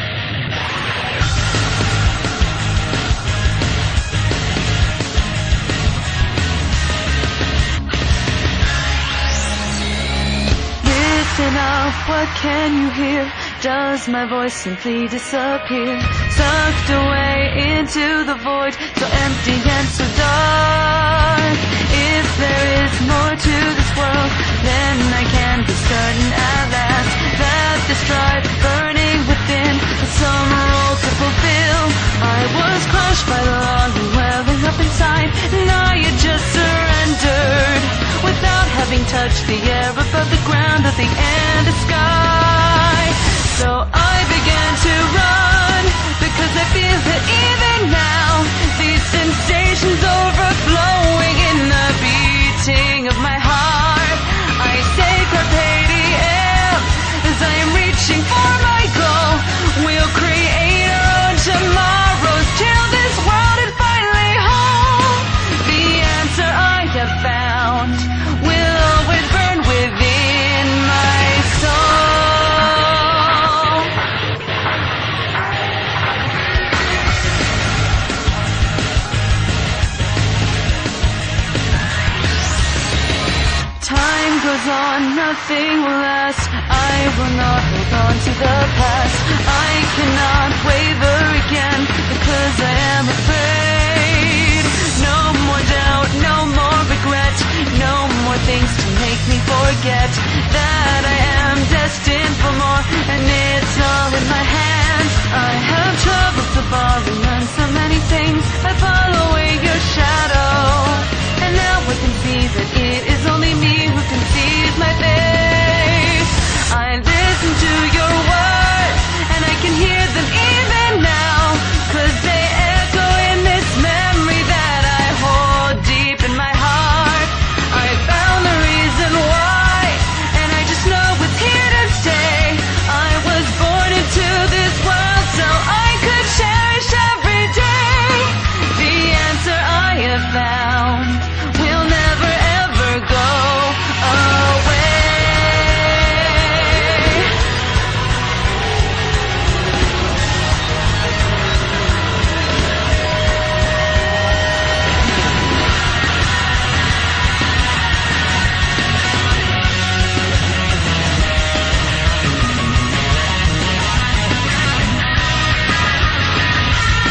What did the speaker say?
Listen up, what can you hear? Does my voice simply disappear? Sucked away into the void, so empty and so dark. If there is more to this world, then I can be certain at last that this drive burning within has some role to fulfill. I was crushed by the longing welling up inside, and I had just surrendered without having touched the air above the ground or the end of sky. So I began to run because I feel that even now these sensations overflowing in the beating of my heart. I say carpe diem as I am reaching for my goal. We'll create our own tomorrows till this world is finally home. The answer I have found will always burn within my soul. Time goes on, nothing will last. I will not hold on to the past. I cannot waver again because I am afraid. No more doubt, no more regret, no more things to make me forget that I am destined for more and it's all in my hands. I have traveled so far and learned so many things. I follow your shadow. And now I can see that it is only me who can see my face. I listen to your words, and I can hear them even now. Cause they echo in this memory that I hold deep in my heart. I found the reason why, and I just know it's here to stay. I was born into this world so I could cherish every day. The answer I have found will never ever go away.